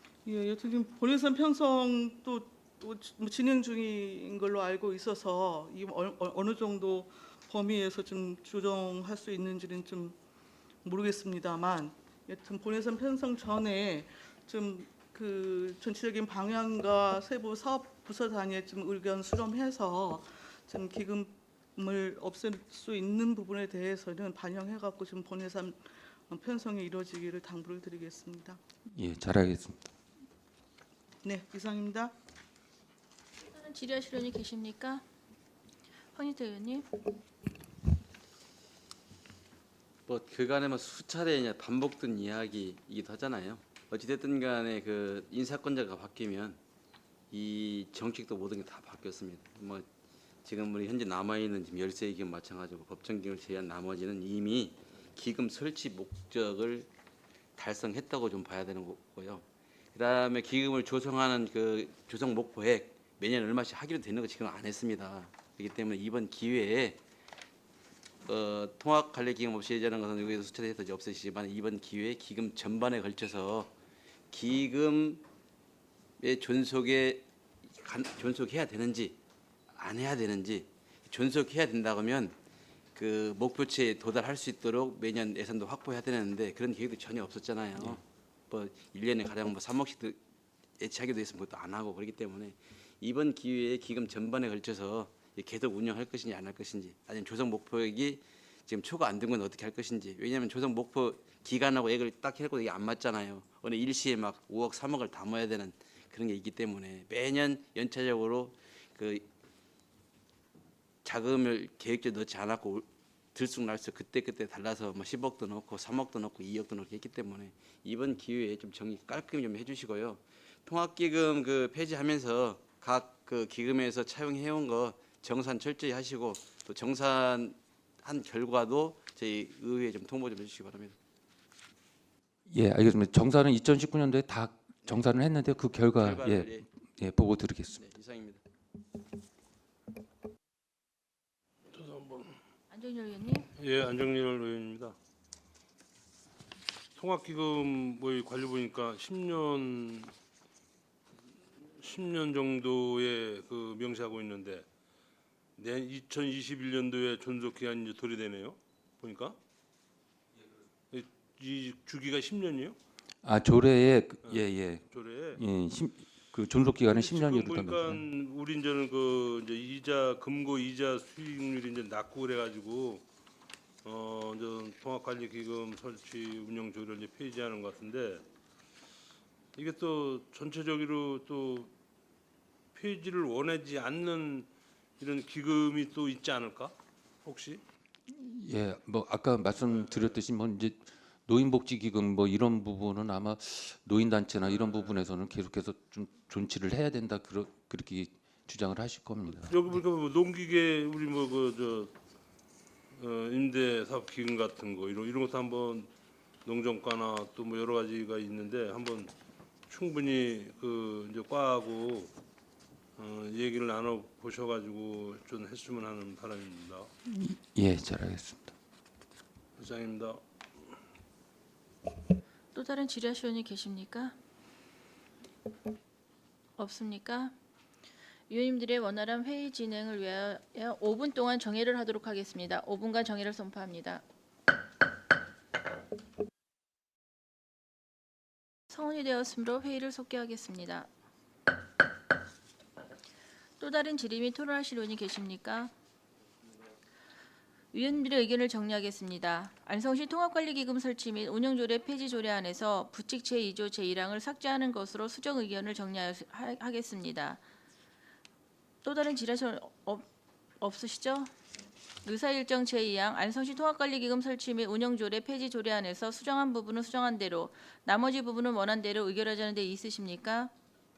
예, 여튼 지금 본예산 편성 또, 또 지- 뭐 진행 중인 걸로 알고 있어서 이 어느 정도 범위에서 좀 조정할 수 있는지는 좀 모르겠습니다만 여튼 본예산 편성 전에 좀 그 전체적인 방향과 세부 사업 부서 단위에 좀 의견 수렴해서 좀 기금을 없앨 수 있는 부분에 대해서는 반영해 갖고 좀 본예산 편성이 이루어지기를 당부를 드리겠습니다. 예, 잘하겠습니다. 네, 이상입니다. 질의하실 의원이 계십니까? 황희태 의원님. 뭐 그간에 뭐 수차례 반복된 이야기이기도 하잖아요. 어찌됐든 간에 그 인사권자가 바뀌면 이 정책도 모든 게 다 바뀌었습니다. 뭐 지금 우리 현재 남아 있는 지금 열세 기금 마찬가지고 법정 기금을 제외한 나머지는 이미 기금 설치 목적을 달성했다고 좀 봐야 되는 거고요. 그다음에 기금을 조성하는 그 조성 목표액 매년 얼마씩 하기로 되는 거 지금 안 했습니다. 그렇기 때문에 이번 기회에 어, 통합 관리 기금 없이 예전한 것은 여기서 수차례해서 없애시지만 이번 기회에 기금 전반에 걸쳐서 기금의 존속에 간- 존속해야 되는지 안 해야 되는지 존속해야 된다고 하면 그 목표치에 도달할 수 있도록 매년 예산도 확보해야 되는데 그런 계획도 전혀 없었잖아요. 뭐 1년에 가량 뭐 3억씩 예치하기도 했으면 그것도 안 하고 그렇기 때문에 이번 기회에 기금 전반에 걸쳐서 계속 운영할 것인지 안 할 것인지 아니면 조성 목표액이 지금 초과 안 된 건 어떻게 할 것인지 왜냐하면 조성 목표 기간하고 액을 딱 해놓고 이게 안 맞잖아요. 어느 일시에 막 5억 3억을 담아야 되는 그런 게 있기 때문에 매년 연차적으로 그 자금을 계획적으로 넣지 않았고 올- 들쑥날쑥 그때 그때 달라서 뭐 10억도 넣고 3억도 넣고 2억도 넣고 했기 때문에 이번 기회에 좀 정리 깔끔히 좀 해주시고요. 통합기금 그 폐지하면서 각 그 기금에서 차용해온 거 정산 철저히 하시고 또 정산 한 결과도 저희 의회에 좀 통보 좀 해주시기 바랍니다. 예, 알겠습니다. 정산은 2019년도에 다 정산을 했는데 그 결과 예, 예, 예 보고 드리겠습니다. 네, 이상입니다. 안정열 의원님. 예, 안정열 의원입니다. 통합기금 뭐 관리 보니까 10년 10년 정도의 그 명시하고 있는데 내 2021년도에 존속 기한이 이제 도래되네요. 보니까 이, 이 주기가 10년이요? 아 조례에 예 예 조례에 예, 심- 그 존속 기간은 지금 10년이로 보니까. 우리 이제는 그 이제 이자 금고 이자 수익률이 이제 낮고 그래가지고 어 이제 통합관리기금 설치 운영 조례를 이제 폐지하는 것 같은데 이게 또 전체적으로 또 폐지를 원하지 않는 이런 기금이 또 있지 않을까 혹시? 예, 뭐 아까 말씀드렸듯이 뭐 이제 노인복지기금 뭐 이런 부분은 아마 노인단체나 이런 부분에서는 계속해서 좀 존치를 해야 된다 그러, 그렇게 주장을 하실 겁니다. 여기 보니까 뭐 농기계 우리 뭐 그저 어, 임대 사업 기금 같은 거 이런 이런 것도 한번 농정과나 또 뭐 여러 가지가 있는데 한번 충분히 그 이제 과하고 어, 얘기를 나눠 보셔가지고 좀 했으면 하는 바람입니다. 예, 잘하겠습니다. 이상입니다. 또 다른 질의하실 의원이 계십니까? 없습니까? 위원님들의 원활한 회의 진행을 위하여 5분 동안 정회를 하도록 하겠습니다. 5분간 정회를 선포합니다. 성원이 되었으므로 회의를 속개하겠습니다. 또 다른 질의 및 토론하실 의원이 계십니까? 위원들의 의견을 정리하겠습니다. 안성시 통합관리기금 설치 및 운영조례 폐지 조례안에서 부칙 제2조 제1항을 삭제하는 것으로 수정 의견을 정리하겠습니다. 또 다른 질의하실 없, 없으시죠? 의사일정 제2항 안성시 통합관리기금 설치 및 운영조례 폐지 조례안에서 수정한 부분은 수정한 대로 나머지 부분은 원한 대로 의결하자는 데 있으십니까?